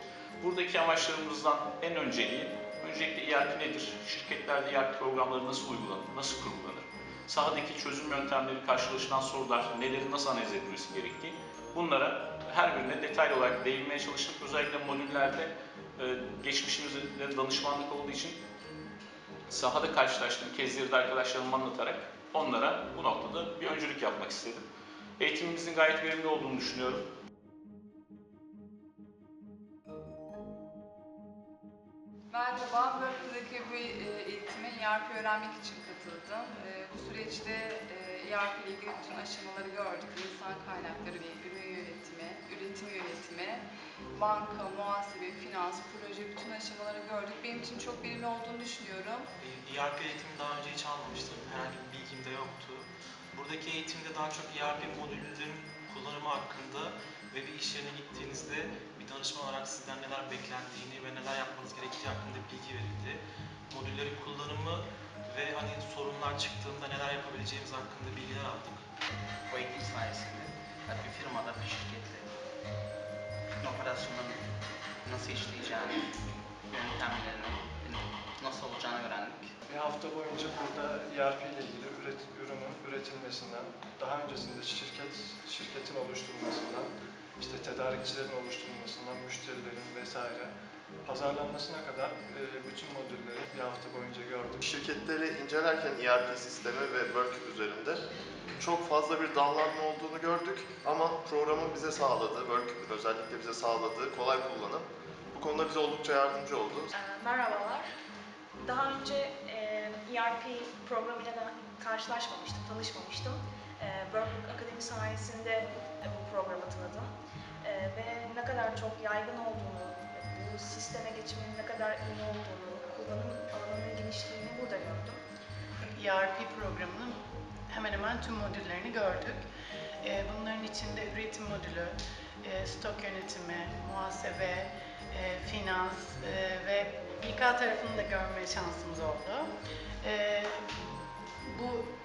Buradaki amaçlarımızdan en önceliği, öncelikle ERP nedir? Şirketlerde ERP programları nasıl uygulanır, nasıl kurgulanır? Sahadaki çözüm yöntemleri, karşılaşılan sorular, neleri nasıl analiz edilmesi gerektiği. Bunlara her birine detaylı olarak değinmeye çalıştık. Özellikle modüllerde e, geçmişimizde danışmanlık olduğu için sahada karşılaştığım kezdiri de anlatarak onlara bu noktada bir öncülük yapmak istedim. Eğitimimizin gayet verimli olduğunu düşünüyorum. Merhaba, Workflow'daki bu e, eğitime ERP öğrenmek için katıldım. E, Bu süreçte e, ERP ile ilgili bütün aşamaları gördük. İnsan kaynakları ve ürün yönetimi, üretim yönetimi, banka, muhasebe, finans, proje bütün aşamaları gördük. Benim için çok verimli olduğunu düşünüyorum. E, ERP eğitimi daha önce hiç almamıştım. Herhangi bir bilgim de yoktu. Buradaki eğitimde daha çok ERP modülünün kullanımı hakkında ve bir iş yerine gittiğinizde bir danışman olarak sizden neler beklendiğini ve neler yapmanız gerektiği hakkında bilgi verildi. Modüllerin kullanımı ve hani sorunlar çıktığında neler yapabileceğimiz hakkında bilgiler aldık. Bu eğitim sayesinde hani bir firmada, bir şirkette operasyonun nasıl işleyeceğini, yöntemlerini, nasıl olacağını öğrendik. Bir hafta boyunca burada ERP ile ilgili üret, ürünün üretilmesinden, daha öncesinde şirket şirketin oluşturulmasından, işte tedarikçilerin oluşturulmasından, müşterilerin vesaire pazarlanmasına kadar e, bütün modülleri bir hafta boyunca gördüm. Şirketleri incelerken ERP sistemi ve Work üzerinde çok fazla bir dallanma olduğunu gördük ama programın bize sağladığı, Work özellikle bize sağladığı kolay kullanım bu konuda bize oldukça yardımcı oldu. Ee, Merhabalar. Daha önce e, ERP programıyla da karşılaşmamıştım, tanışmamıştım. E, Workbook Akademi sayesinde e, bu programı tanıdım. E, ve ne kadar çok yaygın olduğunu, bu sisteme geçmenin ne kadar iyi olduğunu, kullanım alanının genişliğini burada gördüm. ERP programının hemen hemen tüm modüllerini gördük. Ee, Bunların içinde üretim modülü, e, stok yönetimi, muhasebe, e, finans e, ve İK tarafını da görme şansımız oldu.